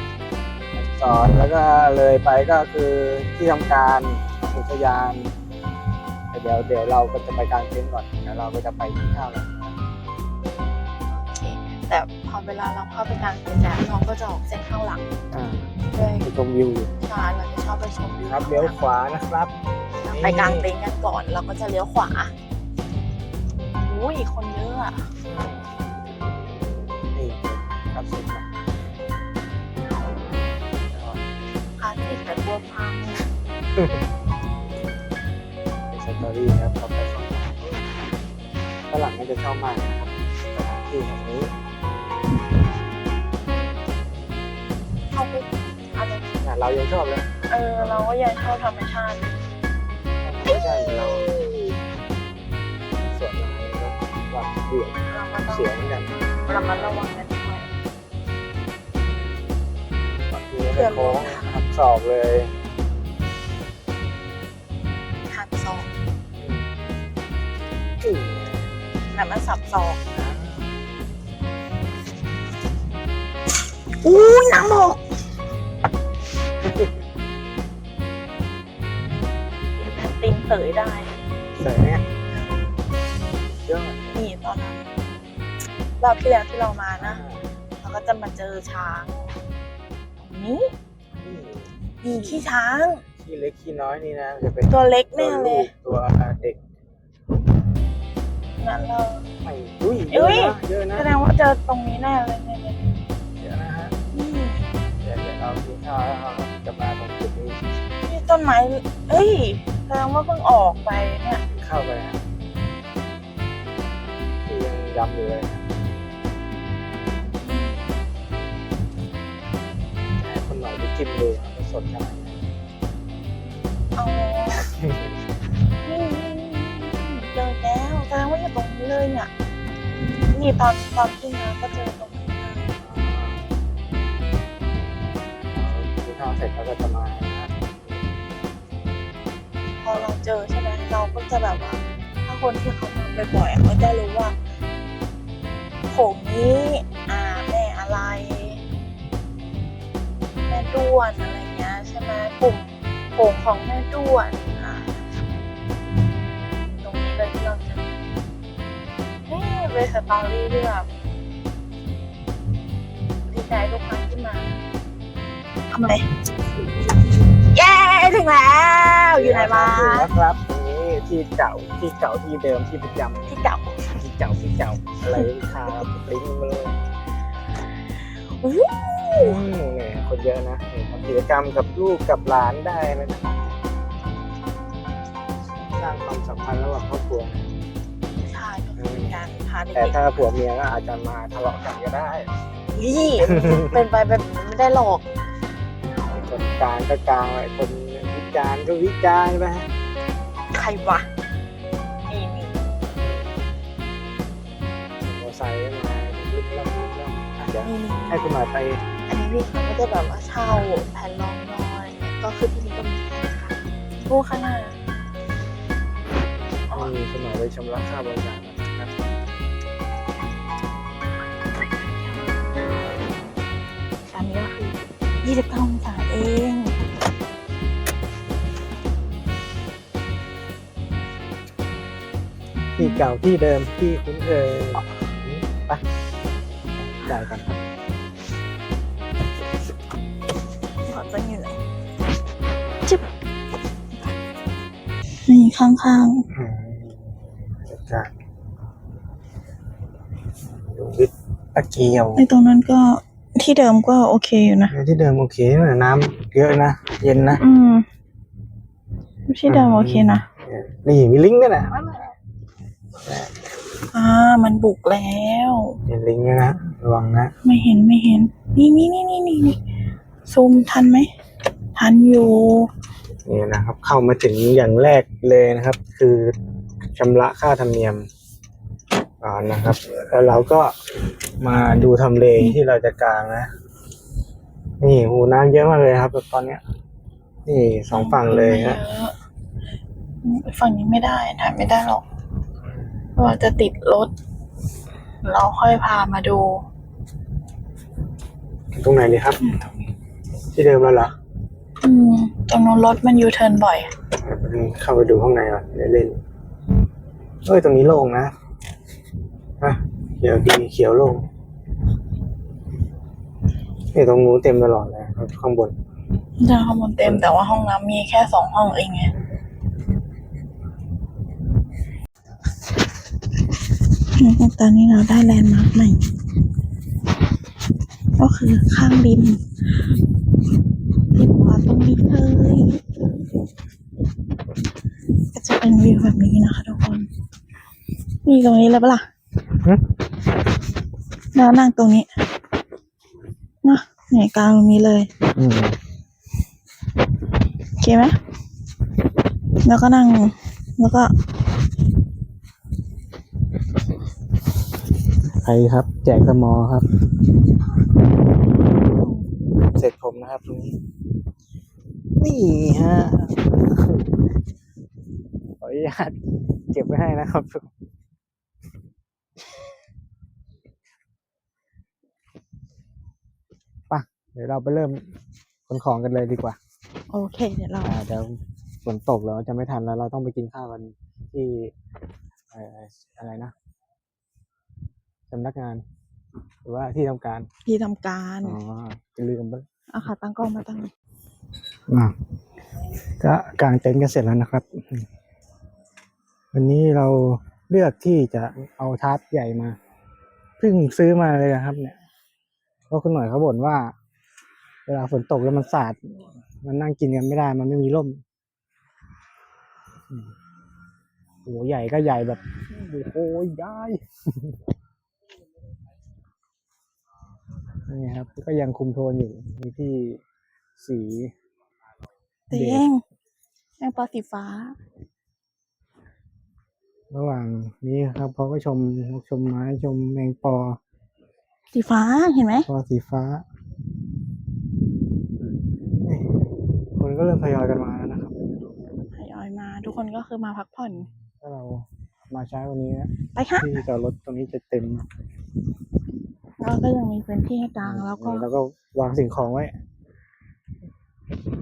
สอนแล้วก็เลยไปก็คือที่ทำการอุทยานเดี๋ยวเดี๋ยวเราก็จะไปกางเต็นท์ก่อนแล้วเราก็จะไปกินข้าวกันโอเค แต่พอเวลาเราเข้าไปกลางเต็นท์แล้วเราก็จะออกเส้นข้างหลังอ่าด้วยไปชมวิวอยู่ใช่เราจะชอบไปชมวิวครับเลี้ยวขวานะครับ ไปกลางเต็นท์กันก่อนเราก็จะเลี้ยวขวาอุ้ยคนเยอะอะนี่ครับสุดนะคลาสสิกแต่ตัวพังเป็นสตอรี่นะครับเขาไปฟังฝรั่งน่าจะชอบมากนะครับสถานที่แห่งนี้ เข้าไปอะไรน่ะเรายังชอบเลยเออ เราก็ยังชอบธรรมชาติ ไม่ใช่เราสวนไม้แล้วหวัดเสียวเราก็ต้องเสียวเหมือนกันระมัดระวังกันด้วย บางทีก็โค้งหักศอกเลยหักศอกอืมแต่มันสับศอก อุ้ยน้ำหกตีนเสยได้ เสยเนี่ยเยอะนี่ตอนนั้นรอบที่แล้วที่เรามานะ เราก็จะมาเจอช้างตรงนี้มีขี้ช้าง ขี้เล็กขี้น้อยนี่นะจะเป็นตัวเล็กตัแน่วเลลูยกตัวเด็กนั่นเรา ไม่อุ้ยเยอุ้อะยนะเยอะนะแสดงว่าเจอตรงนี้แน่เลยเนี่ย เนี่ยเยอะนะฮะอืมเดี๋ยวเดี๋ยวเรากินข้าวแล้วเราจะมาตรงจุดนี้นไม้เอ้ยแสดงว่าเพิ่งออกไปเนี่ยเข้าไปนะที่ยังดำอยู่เลยนะให้คนหน่อยไปจิ้มดูว่ามันสดขนาดไหนเอานี่เจอแล้วแสดงว่าอยู่ตรงนี้เลยเนี่ยนี่ตอนตอนที่มาก็เจอตรง ข้าวเสร็จเราก็จะมาพอเราเจอใช่ไหมเราก็จะแบบว่า ถ้าคนที่เขามาบ่อยๆเขาจะรู้ว่าโขงนี้อ่าแม่อะไรแม่ด้วนอะไรเงี้ยใช่ไหมกลุ่มโขงของแม่ด้วนอ่าตรงนี้เลยที่เราจอนี่เป็นสตอรี่ที่แบบดีใจทุกครั้งที่มา ทำอะไรเย้ถึงแล้วอยู่ไหนมาถึงแล้วครับนี่ที่เก่าที่เก่าที่เดิมที่ประจำที่เก่าที่เก่าที่เก่าอะไรคาลิงก์มาเลยอู้อืมเนี่ยคนเยอะนะนี่ทำกิจกรรมกับลูกกับหลานได้เลยนะสร้างความสัมพันธ์ระหว่างครอบครัว ใช่ก็คือเป็นการพาเด็แต่กถ้าผัวเมียก็อาจจะมาทะเลาะกันก็ได้ ๆนี่เป็นไปแบบนี้ไม่ได้หรอกคน กลางก็กลางไว้คนวิจารณ์ก็วิจารณ์ไปฮะใครวะนี่นี่มอไซค์ก็มาลึกลับลึกลับอาจจะนี่นี่ให้คุณหน่อยไปอันนี้พี่เขาก็จะแบบว่าเช่าแผ่นรองนอนอะไรเงี้ยก็คือที่นี่ก็มีให้ค่ะผู้ข้างหน้าอ๋อให้คุณหน่อยไปชำระค่าบริการ 29องศาเองที่เก่าที่เดิมที่คุ้นเคยไปได้กันครับขอตั้งอยู่ไหนจิ๊บนี่ข้างอืมจัดการดูวิทย์ตะเกียวๆในตรงนั้นก็ ที่เดิมก็โอเคอยู่นะ ที่เดิมโอเคนะน้ำเยอะนะ เย็นนะ อืมที่เดิมโอเคนะ นี่มีลิงก์ด้วยนะอ่า มันบุกแล้ว มีลิงก์ด้วยนะระวังนะ ไม่เห็นไม่เห็น นี่นี่นี่นี่นี่นี่ซูมทันไหม ทันอยู่ นี่นะครับ เข้ามาถึงอย่างแรกเลยนะครับ คือชำระค่าธรรมเนียม ก่อนนะครับ แล้วเราก็มาดูทำเลที่เราจะกางนะ นี่หูน้ำเยอะมากเลยครับตอนเนี้ย นี่สองฝั่งเลยฮะฝั่งนี้ไม่ได้ถ่ายไม่ได้หรอก เราจะติดรถ เราค่อยพามาดู ตรงไหนดีครับ ที่เดิมแล้วเหรออืมตรงนู้นรถมันยูเทิร์นบ่อย เข้าไปดูข้างในก่อนเดี๋ยวเล่นเอ้ยตรงนี้โล่งนะ ฮะเขียวดีเขียวโล่งนี่ตรงนู้นเต็มตลอดเลยครับข้างบนจะข้างบนเต็มแต่ว่าห้องน้ำมีแค่สองห้องเองไงตอนนี้เราได้แลนด์มาร์คใหม่ ก็คือข้างดินริมขวาตรงนี้เลย ก็จะเป็นวิวแบบนี้นะคะทุกคนนี่ตรงนี้เลยปะล่ะ หึแล้วนั่งตรงนี้นะเนี่ยกลางตรงนี้เลยอืมโอเคไหมแล้วก็นั่ง แล้วก็ใครครับ แจกสมอครับ เสร็จผมนะครับตรงนี้ นี่ฮะขออนุญาตเก็บไว้ให้นะครับ ไป่ะ เดี๋ยวเราไปเริ่มขนของกันเลยดีกว่า โอเค เดี๋ยวเราอ่าเดี๋ยวฝนตกแล้วจะไม่ทันแล้ว เราต้องไปกินข้าวกันที่เอ่ออะไรนะสำนักงาน หรือว่าที่ทำการที่ทำการอ๋อจะลืมไป เอาขาตั้งกล้องมาตั้งอะก็กางเต็นท์กันเสร็จแล้วนะครับอืมวันนี้เราเลือกที่จะเอาทาร์ตใหญ่มา เพิ่งซื้อมาเลยนะครับ เนี่ยเพราะคุณหน่อยเขาบ่นว่า เวลาฝนตกแล้วมันสาด มันนั่งกินกันไม่ได้ มันไม่มีร่มอืมโหัวใหญ่ก็ใหญ่แบบโอ้โหใหญ่นี่ครับ ก็ยังคุมโทนอยู่ มีที่สีเต็เบงจแมงปอสีฟ้า ระหว่างนี้ครับเขาก็ชมนกชมไม้ชมแมงปอ สีฟ้าเห็นไหมปอสีฟ้านี่คน ก็เริ่มทยอยกันมาแล้วนะครับทยอยมา ทุกคนก็คือมาพักผ่อน ถ้าเรามาช้าวันนี้นะไปค่ะ ที่จอดรถตรงนี้จะเต็มแล้วก็ยังมีพื้นที่ให้กลางแล้วก็ แล้วก็วางสิ่งของไว้